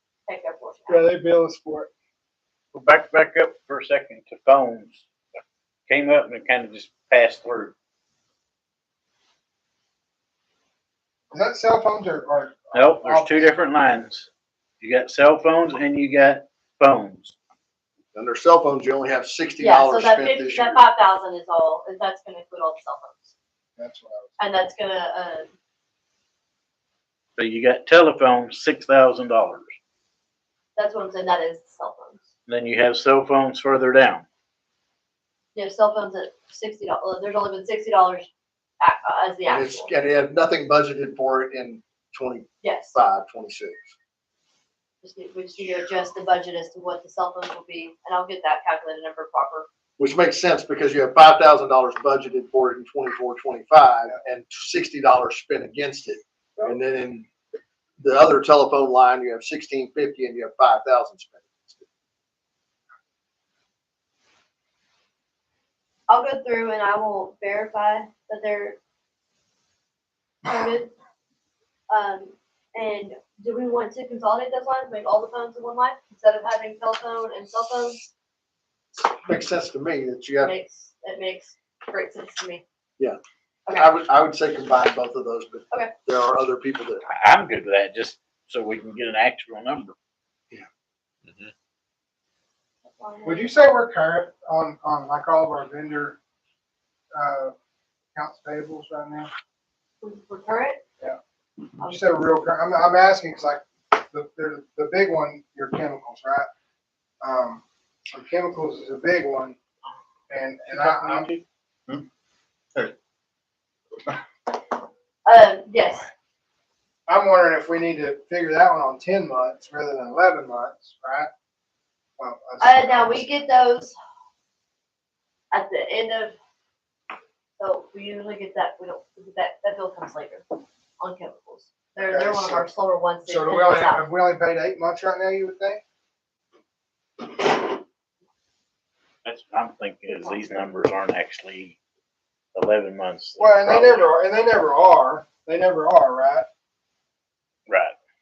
Yeah, they bill us for it. Well, back, back up for a second to phones. Came up and kind of just passed through. Is that cell phones or, or? Nope, there's two different lines. You got cell phones and you got phones. Under cell phones, you only have sixty Yeah, so dollars that spent fifty, this year. that five thousand is all, and that's gonna include all the cell phones, That's what and that's gonna, uh, So you got telephone, six thousand dollars. that's what I'm saying, that is cell phones. Then you have cell phones further down. Yeah, cell phones at sixty dollars, there's only been sixty dollars uh, as the And it's, actual, and they have nothing budgeted for it in twenty-five, yes. twenty-six. Just need, we just need to adjust the budget as to what the cell phones will be, and I'll get that calculated number proper. Which makes sense because you have five thousand dollars budgeted for it in twenty-four, twenty-five and sixty dollars spent against it. And then in the other telephone line, you have sixteen fifty and you have five thousand spent. I'll go through and I will verify that they're counted. Um, and do we want to consolidate those lines, make all the phones in one line, instead of having telephone and cell phones? Makes sense to me that you It have, Makes, it makes great sense to me. I Uh, would, I would say combine both of those, but Okay. there are other people that I- I'm good with that, just so we can get an actual number. I was. Would you say we're current on, on like all of our vendor, uh, accounts payables right now? For current? Yeah. You said real current. I'm, I'm asking, cause like, the, there's the big one, your chemicals, right? Um, so chemicals is a big one. And, and I, I'm, Um, yes, I'm wondering if we need to figure that one on ten months rather than eleven months, right? Well, uh, now we get those at the end of, so we usually get that, we don't, that, that bill comes later on chemicals. They're, they're one of our slower ones. that So do hit we only, us out. have we only paid eight months right now, you would think? That's, I'm thinking is these numbers aren't actually eleven months. Well, and they never are, and they never are, they never are, right? Right.